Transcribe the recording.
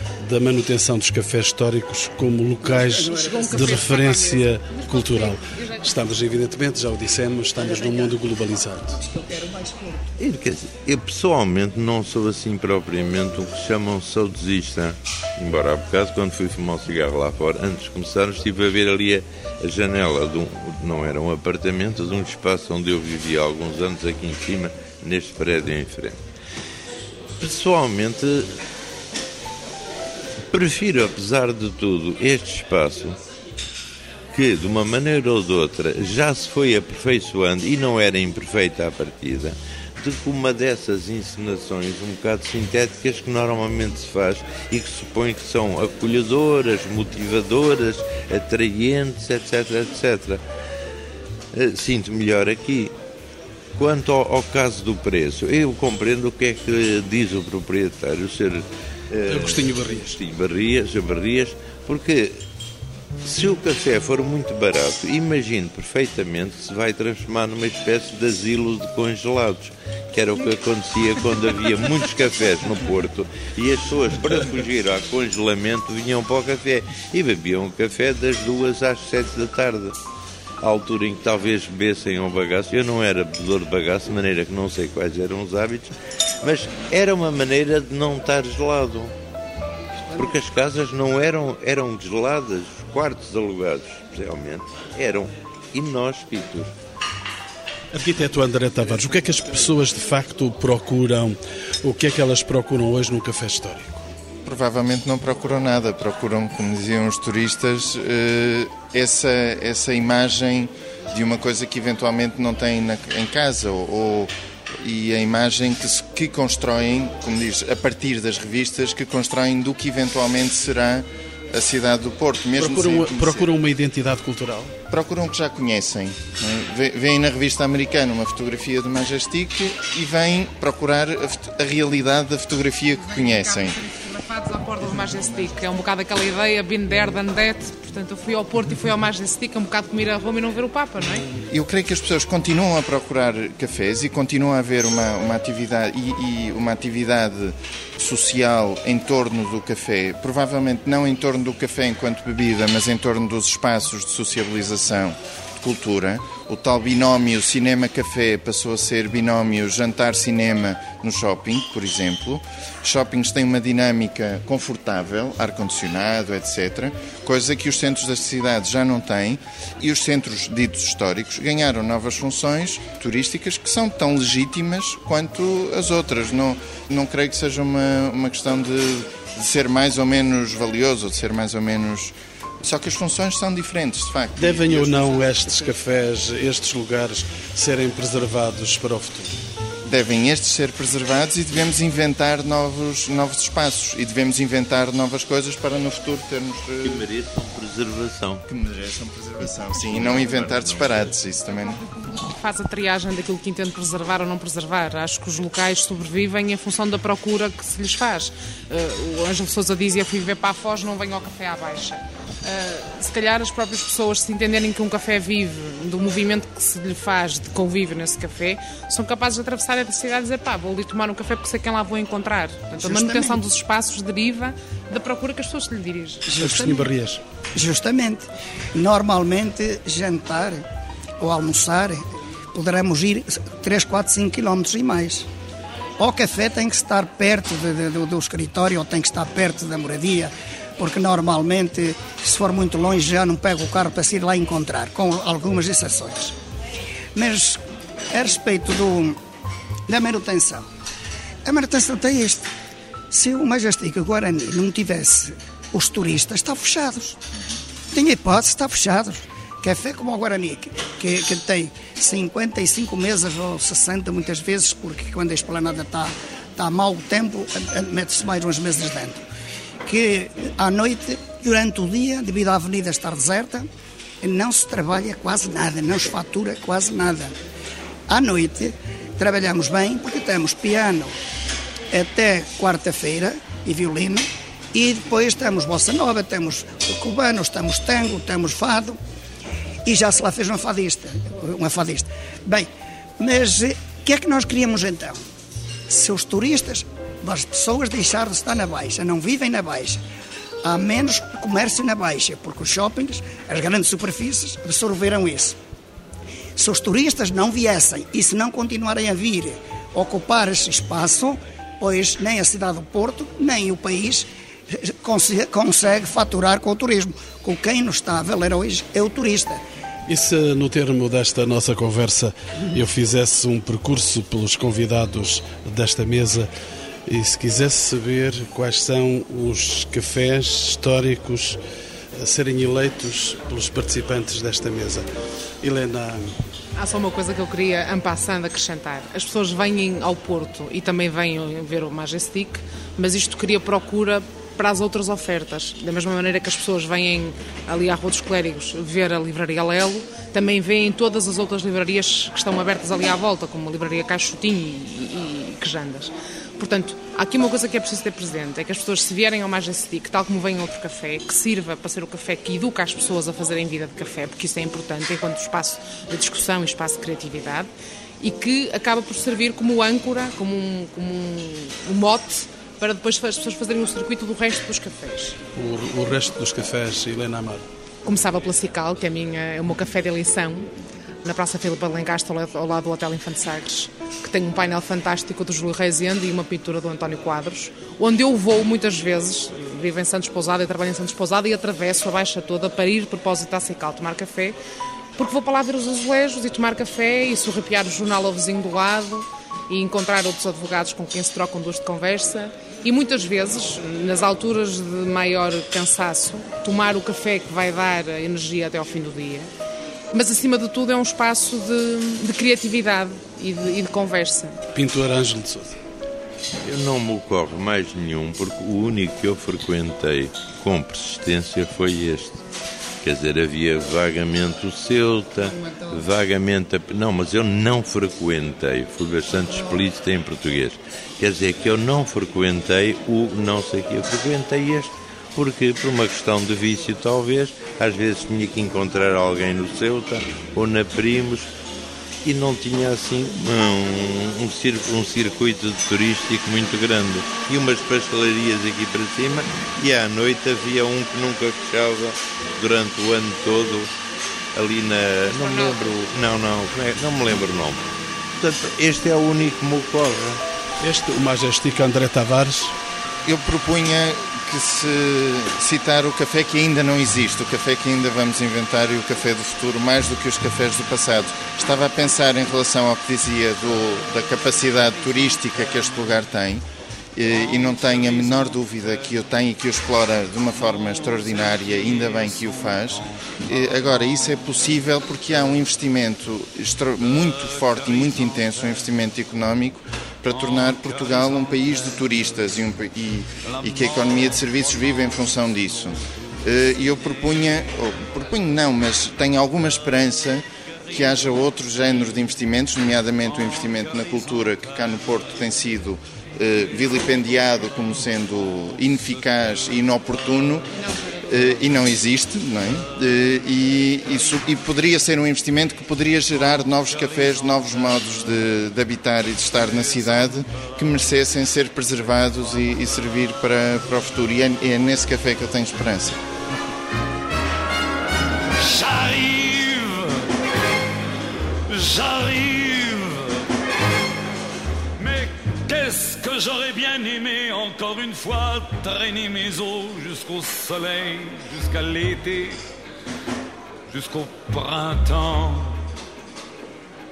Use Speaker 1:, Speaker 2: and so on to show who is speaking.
Speaker 1: da manutenção dos cafés históricos como locais de referência cultural. Estamos, evidentemente, já o dissemos, estamos num mundo globalizado.
Speaker 2: Eu pessoalmente não sou assim propriamente o que chamam saudosista. Embora há bocado, quando fui fumar um cigarro lá fora, antes de começar, estive a ver ali a, a janela de um, não era um apartamento, de um espaço onde eu vivia há alguns anos aqui em cima, neste prédio em frente. Pessoalmente, prefiro, apesar de tudo, este espaço que, de uma maneira ou de outra, já se foi aperfeiçoando e não era imperfeita à partida, do que uma dessas encenações um bocado sintéticas que normalmente se faz e que supõe que são acolhedoras, motivadoras, atraentes, etc, etc. Eh, sinto melhor aqui. Quanto ao, ao, caso do preço, eu compreendo o que é que diz o proprietário, o ser
Speaker 1: Agostinho Barrias.
Speaker 2: Agostinho Barrias, Barrias, porque se o café for muito barato, imagine perfeitamente que se vai transformar numa espécie de asilo de congelados, que era o que acontecia quando havia muitos cafés no Porto e as pessoas, para fugir ao congelamento, vinham para o café e bebiam o café das duas às sete da tarde. À altura em que talvez bebessem um bagaço, eu não era bebedor de bagaço, de maneira que não sei quais eram os hábitos, mas era uma maneira de não estar gelado porque as casas não eram, eram geladas, os quartos alugados, especialmente, eram inóspitos.
Speaker 1: Arquiteto André Tavares, o que é que as pessoas de facto procuram? O que é que elas procuram hoje no café histórico?
Speaker 3: Provavelmente não procuram nada, procuram, como diziam os turistas, eh, essa, essa imagem de uma coisa que eventualmente não têm em casa ou, e a imagem que, se, que constroem, como diz, a partir das revistas, que constroem do que eventualmente será a cidade do Porto.
Speaker 1: Mesmo procuram, procuram uma identidade cultural?
Speaker 3: Procuram o que já conhecem. É? Vêm na revista americana uma fotografia do Majestic e vêm procurar a, a realidade da fotografia que conhecem.
Speaker 4: À porta do Majestic, é um bocado aquela ideia, been there, done that, Portanto, eu fui ao Porto e fui ao Majestic, um bocado comer a Roma e não ver o Papa, não é?
Speaker 3: Eu creio que as pessoas continuam a procurar cafés e continuam a haver uma, uma atividade e, e uma atividade social em torno do café, provavelmente não em torno do café enquanto bebida, mas em torno dos espaços de sociabilização cultura. O tal binómio cinema-café passou a ser binómio jantar-cinema no shopping, por exemplo. Shoppings têm uma dinâmica confortável, ar-condicionado, etc., coisa que os centros das cidades já não têm. E os centros ditos históricos ganharam novas funções turísticas que são tão legítimas quanto as outras. Não, não creio que seja uma, uma questão de, de ser mais ou menos valioso, de ser mais ou menos só que as funções são diferentes, de facto.
Speaker 1: Devem ou não estes cafés, estes lugares, serem preservados para o futuro?
Speaker 3: Devem estes ser preservados e devemos inventar novos, novos espaços e devemos inventar novas coisas para no futuro termos.
Speaker 2: Que mereçam preservação.
Speaker 3: Que mereçam preservação, sim, e não inventar disparates, isso também não.
Speaker 4: Faz a triagem daquilo que entende preservar ou não preservar. Acho que os locais sobrevivem em função da procura que se lhes faz. Uh, o Ângelo Sousa dizia: fui viver para a Foz, não venho ao café à baixa. Uh, se calhar as próprias pessoas, se entenderem que um café vive do movimento que se lhe faz de convívio nesse café, são capazes de atravessar a cidade e dizer pá, vou ali tomar um café porque sei quem lá vou encontrar. Portanto, a manutenção dos espaços deriva da procura que as pessoas lhe dirigem.
Speaker 1: Justamente.
Speaker 5: Justamente. Normalmente, jantar ou almoçar, poderemos ir 3, 4, 5 quilómetros e mais. O café tem que estar perto de, de, do, do escritório ou tem que estar perto da moradia porque normalmente, se for muito longe, já não pego o carro para ir lá encontrar, com algumas exceções. Mas a respeito do, da manutenção, a manutenção tem isto. Se o Majestic Guarani não tivesse os turistas, estão fechados. Tem hipótese, está fechados. Café como o Guarani, que, que tem 55 mesas ou 60 muitas vezes, porque quando a esplanada está, está mau tempo, mete-se mais umas mesas dentro que à noite, durante o dia, devido à avenida estar deserta, não se trabalha quase nada, não se fatura quase nada. À noite, trabalhamos bem porque temos piano até quarta-feira e violino, e depois temos bossa nova, temos cubanos, temos tango, temos fado, e já se lá fez uma fadista. Uma fadista. Bem, mas eh, o que é que nós queríamos então? Se os turistas as pessoas deixaram de estar na Baixa, não vivem na Baixa, há menos comércio na Baixa, porque os shoppings, as grandes superfícies, absorveram isso. Se os turistas não viessem e se não continuarem a vir ocupar esse espaço, pois nem a cidade do Porto, nem o país consegue faturar com o turismo. Com quem nos está a valer hoje é o turista.
Speaker 1: E se no termo desta nossa conversa eu fizesse um percurso pelos convidados desta mesa e se quisesse saber quais são os cafés históricos a serem eleitos pelos participantes desta mesa? Helena.
Speaker 4: Há só uma coisa que eu queria, ampassando, acrescentar. As pessoas vêm ao Porto e também vêm ver o Majestic, mas isto cria procura para as outras ofertas. Da mesma maneira que as pessoas vêm ali à Rua dos Clérigos ver a Livraria Lelo, também vêm todas as outras livrarias que estão abertas ali à volta, como a Livraria Caixotim e, e, e Quejandas. Portanto, há aqui uma coisa que é preciso ter presente, é que as pessoas se vierem ao Majestic, tal como a outro café, que sirva para ser o café que educa as pessoas a fazerem vida de café, porque isso é importante enquanto espaço de discussão e espaço de criatividade, e que acaba por servir como âncora, como um, como um, um mote para depois as pessoas fazerem o um circuito do resto dos cafés.
Speaker 1: O, o resto dos cafés, Helena Amaro?
Speaker 4: Começava pela Cical, que é, a minha, é o meu café de eleição, na Praça Filipe Alencastre, ao lado do Hotel Infante Sagres, que tem um painel fantástico do Júlio Reisende e uma pintura do António Quadros, onde eu vou muitas vezes, vivo em Santos Pousada e trabalho em Santos Pousada e atravesso a Baixa toda para ir de propósito à Cical tomar café, porque vou para lá ver os azulejos e tomar café e sorrapiar o jornal ao vizinho do lado e encontrar outros advogados com quem se trocam duas de conversa e muitas vezes, nas alturas de maior cansaço, tomar o café que vai dar energia até ao fim do dia. Mas, acima de tudo, é um espaço de, de criatividade e de, e de conversa.
Speaker 1: Pintor Ângelo de Souza.
Speaker 2: Eu não me ocorre mais nenhum, porque o único que eu frequentei com persistência foi este. Quer dizer, havia vagamente o Ceuta, vagamente. A... Não, mas eu não frequentei, fui bastante explícito em português. Quer dizer, que eu não frequentei o não sei que, eu frequentei este, porque por uma questão de vício, talvez, às vezes tinha que encontrar alguém no Ceuta ou na Primos e não tinha assim um, um, um circuito turístico muito grande. E umas pastelarias aqui para cima e à noite havia um que nunca fechava durante o ano todo ali na. não me lembro. Não, não, é, não me lembro o nome. Portanto, este é o único que me ocorre.
Speaker 1: Este, o Majestic André Tavares.
Speaker 3: Eu propunha que se citar o café que ainda não existe, o café que ainda vamos inventar e o café do futuro, mais do que os cafés do passado. Estava a pensar em relação ao que dizia do, da capacidade turística que este lugar tem e não tenho a menor dúvida que o tem e que o explora de uma forma extraordinária, ainda bem que o faz. Agora, isso é possível porque há um investimento muito forte e muito intenso, um investimento económico para tornar Portugal um país de turistas e, um, e, e que a economia de serviços vive em função disso. E eu propunha, ou propunho não, mas tenho alguma esperança que haja outros géneros de investimentos, nomeadamente o investimento na cultura, que cá no Porto tem sido eh, vilipendiado como sendo ineficaz e inoportuno eh, e não existe, não é? Eh, e, isso, e poderia ser um investimento que poderia gerar novos cafés, novos modos de, de habitar e de estar na cidade que merecessem ser preservados e, e servir para, para o futuro. E é, é nesse café que eu tenho esperança.
Speaker 6: J'aurais bien aimé encore une fois traîner mes os jusqu'au soleil, jusqu'à l'été, jusqu'au printemps,